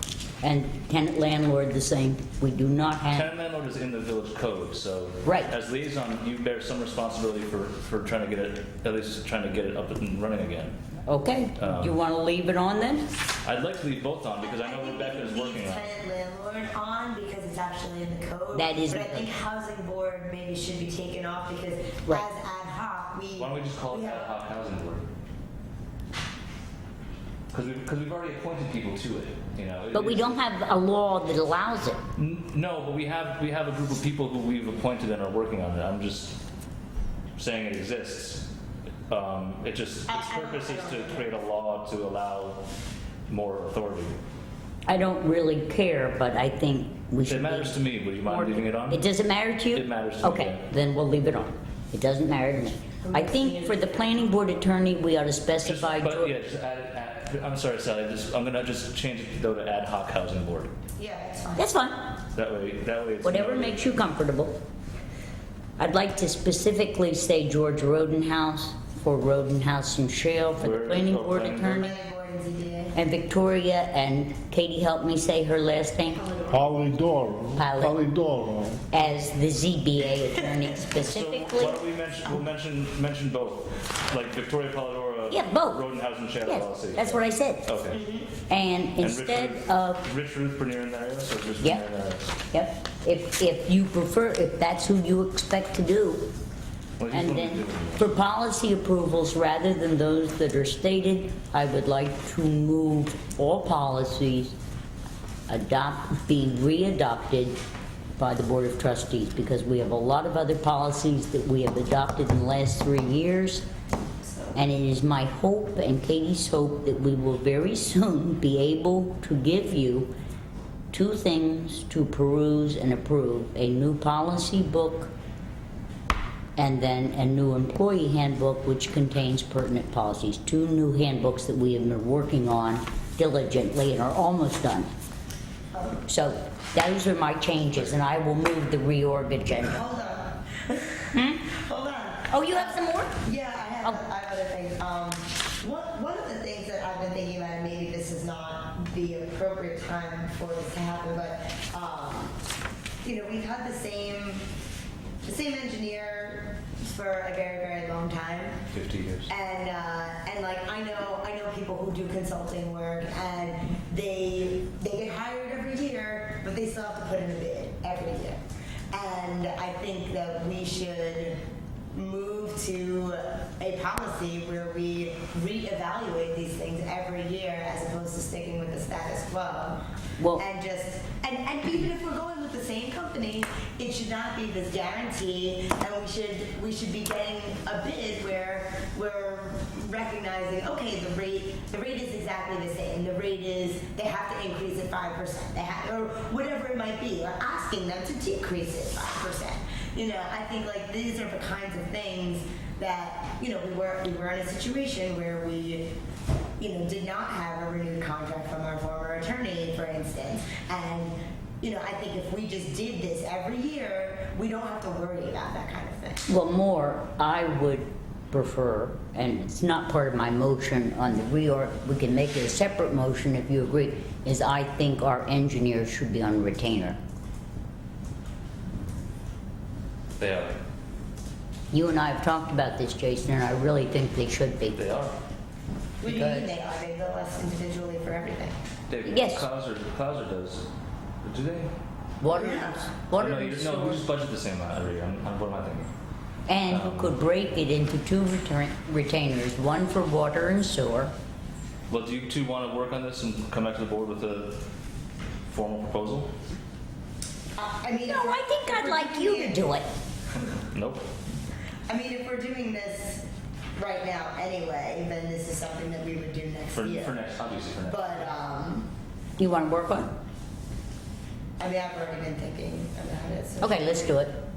And tenant landlord the same, we do not have, Tenant landlord is in the village code, so. Right. As liaison, you bear some responsibility for, for trying to get it, at least trying to get it up and running again. okay, Um, you want to leave it on then? I'd like to leave both on because I know Rebecca is working on it. Tenant landlord on because it's actually in the code. That is in But the I think housing board maybe should be taken off because as Right. ad hoc, we. Why don't we just call it Yeah. ad hoc housing board? Because we've, because we've already appointed people to it, you know. But we It's- don't have a law that allows it. N- No, but we have, we have a group of people who we've appointed and are working on it. I'm just saying it exists. Um, It just, I- its I don't- purpose I is don't to think it create a law to allow more authority. I don't really care, but I think we should It be... matters to me. Would you mind leaving it on? It doesn't matter to you? It matters to me, Okay, yeah. then we'll leave it on. It doesn't matter to me. I think for the planning board attorney, we ought to Just- specify... But yeah, just add, add- I'm sorry, Sally, just, I'm gonna just change it though to ad hoc housing board. Yeah, it's fine. That's fine. That way, that way it's. Whatever makes you comfortable. I'd like to specifically say George Rodenhouse for Rodenhouse and Shale for the Where- planning oh, board planning attorney. Planning board and ZBA. And Victoria and Katie helped me say her last name Polidoro. Pali- Polidoro. as the ZBA attorney So why specifically. don't we mention, we'll mention, mention both, like Victoria Polidora. Yeah, both. Rodenhausen Shadow Yes, LLC. that's what I said. Okay. And And Rich instead Ruth- of Rich Ruth Bernier in that area, so just Yeah. Bernier in uh, that area. Yep, if, if you prefer, if that's who you expect to do. Well, he's And gonna do then it. for policy approvals, rather than those that are stated, I would like to move all policies adopt, be readopted by the Board of Trustees, because we have a lot of other policies that we have adopted in the last three years. And it is my hope and Katie's hope that we will very soon be able to give you two things to peruse and approve, a new policy book and then a new employee handbook which contains pertinent policies. Two new handbooks that we have been working on diligently and are almost done. So those are my changes and I will move the reorg agenda. Hold on. Hmm? Hold on. Oh, you have some more? Yeah, I have, Oh. I have other things. Um, one, one of the things that I've been thinking about, and maybe this is not the appropriate time for this to happen, but, um, you know, we've had the same, the same engineer for a very, very long time. Fifty years. And uh, and like I know I know people who do consulting work and they they get hired every year, but they still have to put in a bid every year. And I think that we should move to a policy where we reevaluate these things every year as opposed to sticking with the status quo. Well- and just and, and even if we're going with the same company, it should not be this guarantee, and we should we should be getting a bid where we're recognizing okay the rate the rate is exactly the same. The rate is they have to increase it five percent. They have or whatever it might be. We're asking them to decrease it five percent. You know, I think like these are the kinds of things that you know we were we were in a situation where we you know, did not have a renewed contract from our former attorney, for instance. And, you know, I think if we just did this every year, we don't have to worry about that kind of thing. Well, more, I would prefer, and it's not part of my motion on the reorg, we can make it a separate motion if you agree, is I think our engineers should be on retainer. They are. You and I have talked about this, Jason, and I really think they should be. They are. What do you Because- mean they are? They bill us individually for everything. They, Yes. Clouser, Clouser does. Do they? Water, Oh, water no, you- and No, we sewer. just budget the same amount every year. I'm- I'm- What am I thinking? And you could break it into two retain- retainers, one for water and sewer. Well, do you two want to work on this and come back to the board with a formal proposal? Uh, I mean, No, I think I'd like you to do it. Nope. I mean, if we're doing this right now anyway, then this is something that we would do next For, year. for next, obviously for next. But, um, You want to work on it? I mean, I've already been thinking about it. So. Okay, let's do it.